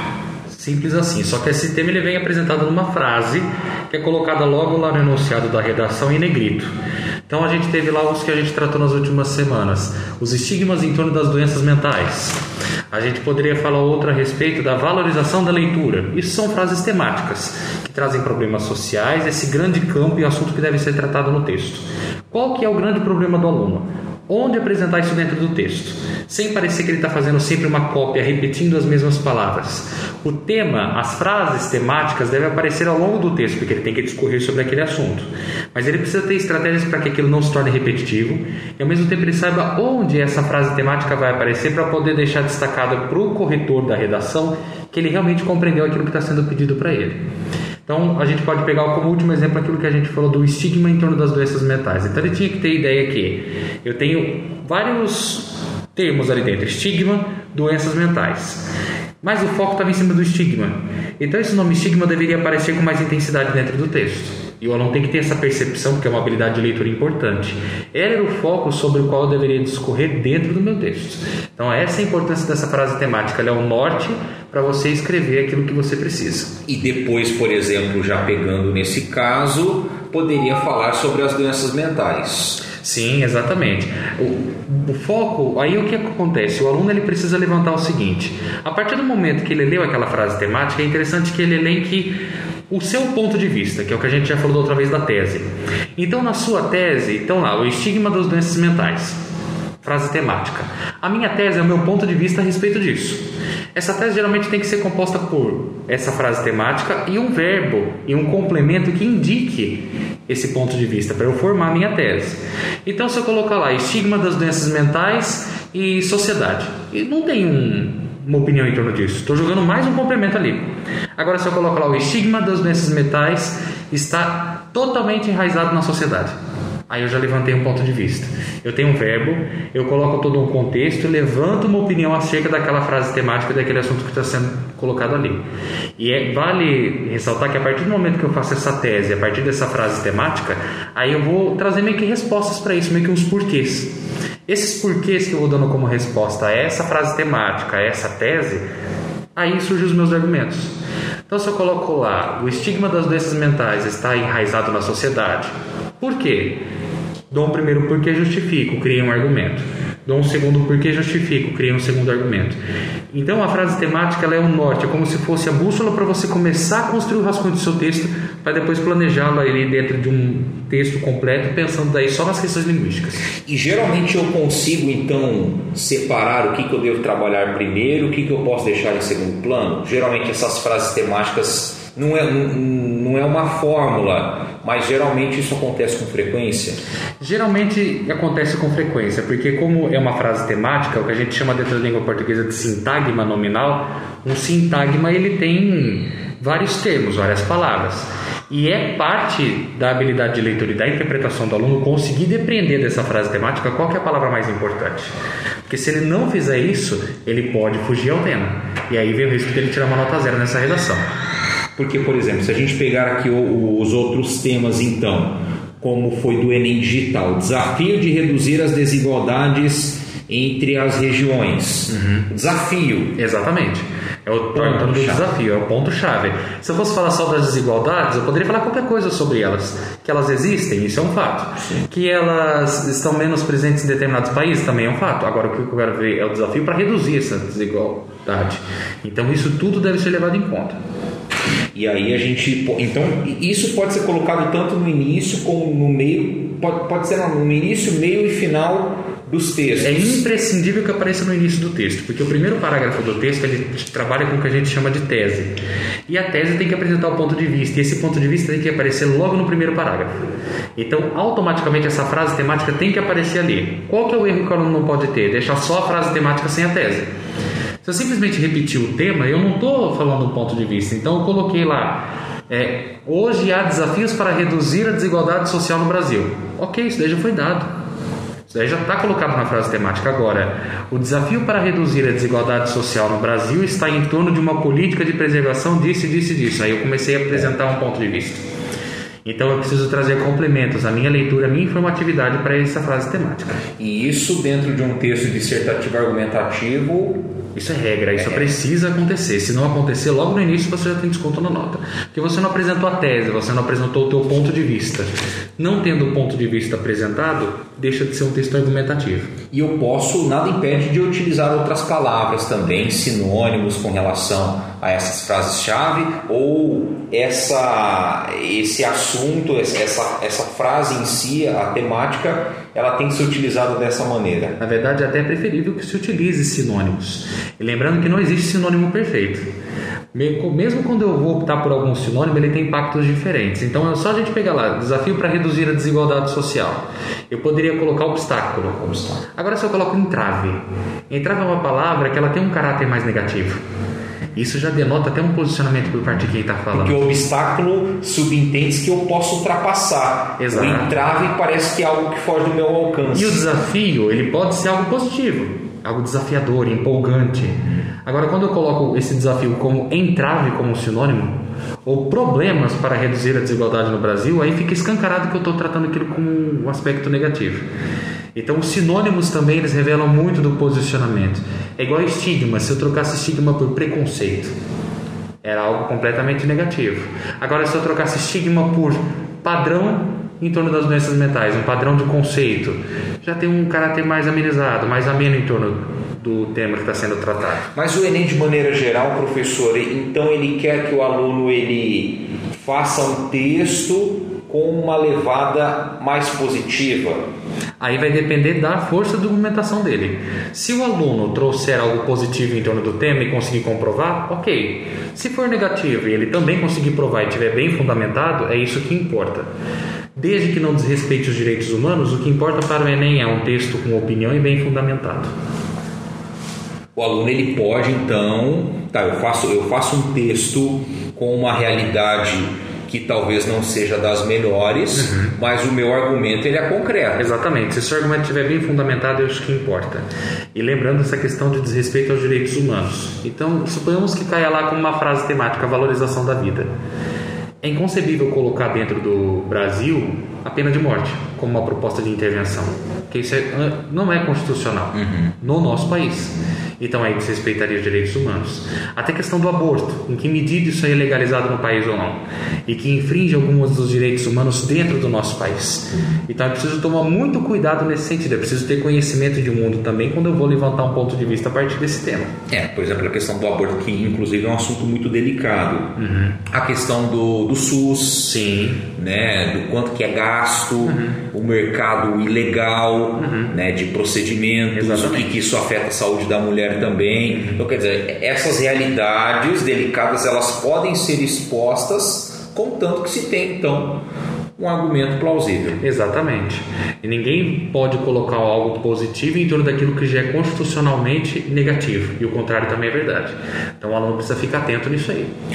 Simples assim. Só que esse tema ele vem apresentado numa frase que é colocada logo lá no enunciado da redação em negrito. Então a gente teve lá os que a gente tratou nas últimas semanas, os estigmas em torno das doenças mentais. A gente poderia falar outra a respeito da valorização da leitura. Isso são frases temáticas que trazem problemas sociais, esse grande campo e assunto que deve ser tratado no texto. Qual que é o grande problema do aluno? Onde apresentar isso dentro do texto, sem parecer que ele está fazendo sempre uma cópia, repetindo as mesmas palavras. O tema, as frases temáticas devem aparecer ao longo do texto, porque ele tem que discorrer sobre aquele assunto. Mas ele precisa ter estratégias para que aquilo não se torne repetitivo e ao mesmo tempo ele saiba onde essa frase temática vai aparecer para poder deixar destacada para o corretor da redação que ele realmente compreendeu aquilo que está sendo pedido para ele. Então, a gente pode pegar como último exemplo aquilo que a gente falou do estigma em torno das doenças mentais. Então, ele tinha que ter ideia que eu tenho vários termos ali dentro: estigma, doenças mentais. Mas o foco estava em cima do estigma. Então esse nome estigma deveria aparecer com mais intensidade dentro do texto. E o aluno tem que ter essa percepção, porque é uma habilidade de leitura importante. Era o foco sobre o qual eu deveria discorrer dentro do meu texto. Então, essa é a importância dessa frase temática. Ela é o norte para você escrever aquilo que você precisa. E depois, por exemplo, já pegando nesse caso, poderia falar sobre as doenças mentais. Sim, exatamente. O, o, foco, aí o que acontece? O aluno ele precisa levantar o seguinte: a partir do momento que ele leu aquela frase temática, é interessante que ele elenque o seu ponto de vista, que é o que a gente já falou da outra vez da tese. Então, na sua tese, então lá, o estigma das doenças mentais. Frase temática. A minha tese é o meu ponto de vista a respeito disso. Essa tese geralmente tem que ser composta por essa frase temática e um verbo e um complemento que indique esse ponto de vista para eu formar a minha tese. Então, se eu colocar lá estigma das doenças mentais e sociedade, e não tem um, uma opinião em torno disso, estou jogando mais um complemento ali. Agora, se eu colocar lá o estigma das doenças mentais está totalmente enraizado na sociedade. Aí eu já levantei um ponto de vista. Eu tenho um verbo, eu coloco todo um contexto, levanto uma opinião acerca daquela frase temática daquele assunto que está sendo colocado ali. E é, vale ressaltar que a partir do momento que eu faço essa tese, a partir dessa frase temática, aí eu vou trazer meio que respostas para isso, meio que uns porquês. Esses porquês que eu vou dando como resposta a essa frase temática, a essa tese, aí surgem os meus argumentos. Então, se eu coloco lá, o estigma das doenças mentais está enraizado na sociedade. Por quê? Dou um primeiro porquê, justifico, crio um argumento. Dou um segundo porquê, justifico, crio um segundo argumento. Então a frase temática é um norte, é como se fosse a bússola para você começar a construir o rascunho do seu texto, para depois planejá-lo ali dentro de um texto completo, pensando daí só nas questões linguísticas. E geralmente eu consigo então separar o que, que eu devo trabalhar primeiro, o que, que eu posso deixar em segundo plano. Geralmente essas frases temáticas não é, não, não é uma fórmula, mas geralmente isso acontece com frequência. Geralmente acontece com frequência, porque como é uma frase temática, o que a gente chama dentro da língua portuguesa de sintagma nominal, um sintagma ele tem vários termos, várias palavras. E é parte da habilidade de leitura e da interpretação do aluno conseguir depreender dessa frase temática qual é a palavra mais importante. Porque se ele não fizer isso, ele pode fugir ao tema. E aí vem o risco de ele tirar uma nota zero nessa redação. Porque, por exemplo, se a gente pegar aqui os outros temas, então, como foi do Enem Digital, desafio de reduzir as desigualdades entre as regiões. Uhum. Desafio. Exatamente. É o ponto do desafio, é o ponto-chave. Se eu fosse falar só das desigualdades, eu poderia falar qualquer coisa sobre elas. Que elas existem, isso é um fato. Sim. Que elas estão menos presentes em determinados países, também é um fato. Agora, o que eu quero ver é o desafio para reduzir essa desigualdade. Então, isso tudo deve ser levado em conta. E aí a gente. Então, isso pode ser colocado tanto no início como no meio, pode, pode ser no início, meio e final dos textos. É imprescindível que apareça no início do texto, porque o primeiro parágrafo do texto ele trabalha com o que a gente chama de tese. E a tese tem que apresentar o ponto de vista, e esse ponto de vista tem que aparecer logo no primeiro parágrafo. Então, automaticamente essa frase temática tem que aparecer ali. Qual que é o erro que o aluno não pode ter? Deixar só a frase temática sem a tese. Se eu simplesmente repetir o tema, eu não estou falando o ponto de vista. Então, eu coloquei lá é, hoje há desafios para reduzir a desigualdade social no Brasil. Ok, isso daí já foi dado. Isso daí já está colocado na frase temática. Agora, o desafio para reduzir a desigualdade social no Brasil está em torno de uma política de preservação disso, disso e disso. Aí eu comecei a apresentar um ponto de vista. Então eu preciso trazer complementos à minha leitura, à minha informatividade para essa frase temática. E isso dentro de um texto dissertativo argumentativo isso é regra, isso é. precisa acontecer. Se não acontecer, logo no início você já tem desconto na nota. Porque você não apresentou a tese, você não apresentou o teu ponto de vista. Não tendo o ponto de vista apresentado, deixa de ser um texto argumentativo. E eu posso, nada impede de utilizar outras palavras também, sinônimos com relação a essas frases-chave ou essa, esse assunto, essa, essa frase em si, a temática, ela tem que ser utilizada dessa maneira. Na verdade, é até preferível que se utilize sinônimos. E lembrando que não existe sinônimo perfeito. Mesmo quando eu vou optar por algum sinônimo, ele tem impactos diferentes. Então é só a gente pegar lá, desafio para reduzir a desigualdade social. Eu poderia colocar obstáculo. obstáculo. Agora se eu coloco entrave. Entrave é uma palavra que ela tem um caráter mais negativo. Isso já denota até um posicionamento por parte de quem está falando. Porque o obstáculo subentende que eu posso ultrapassar. Exato. O entrave parece que é algo que foge do meu alcance. E o desafio, ele pode ser algo positivo, algo desafiador, empolgante. Agora, quando eu coloco esse desafio como entrave como sinônimo, ou problemas para reduzir a desigualdade no Brasil, aí fica escancarado que eu estou tratando aquilo como um aspecto negativo. Então, os sinônimos também eles revelam muito do posicionamento. É igual estigma. Se eu trocasse estigma por preconceito, era algo completamente negativo. Agora, se eu trocasse estigma por padrão em torno das doenças mentais, um padrão de conceito, já tem um caráter mais amenizado, mais ameno em torno do tema que está sendo tratado. Mas o Enem, de maneira geral, professor, então ele quer que o aluno ele faça um texto com uma levada mais positiva? Aí vai depender da força de argumentação dele. Se o aluno trouxer algo positivo em torno do tema e conseguir comprovar, ok. Se for negativo e ele também conseguir provar e estiver bem fundamentado, é isso que importa. Desde que não desrespeite os direitos humanos, o que importa para o Enem é um texto com opinião e bem fundamentado. O aluno ele pode então, tá, eu faço eu faço um texto com uma realidade que talvez não seja das melhores, uhum. mas o meu argumento ele é concreto. Exatamente. Se o seu argumento estiver bem fundamentado, é isso que importa. E lembrando essa questão de desrespeito aos direitos humanos. Então, suponhamos que caia lá como uma frase temática, valorização da vida. É inconcebível colocar dentro do Brasil a pena de morte como uma proposta de intervenção, porque isso é, não é constitucional uhum. no nosso país. Então aí desrespeitaria os direitos humanos. Até a questão do aborto, em que medida isso é legalizado no país ou não, e que infringe alguns dos direitos humanos dentro do nosso país. Então é preciso tomar muito cuidado nesse sentido, é preciso ter conhecimento de mundo também quando eu vou levantar um ponto de vista a partir desse tema. É, por exemplo, a questão do aborto, que inclusive é um assunto muito delicado. Uhum. A questão do, do SUS, Sim. Né, do quanto que é gasto, uhum. o mercado ilegal uhum. né, de procedimentos, Exatamente. o que, que isso afeta a saúde da mulher também. Então, quer dizer, essas realidades delicadas elas podem ser expostas, contanto que se tem então um argumento plausível. Exatamente. E ninguém pode colocar algo positivo em torno daquilo que já é constitucionalmente negativo. E o contrário também é verdade. Então o aluno precisa ficar atento nisso aí.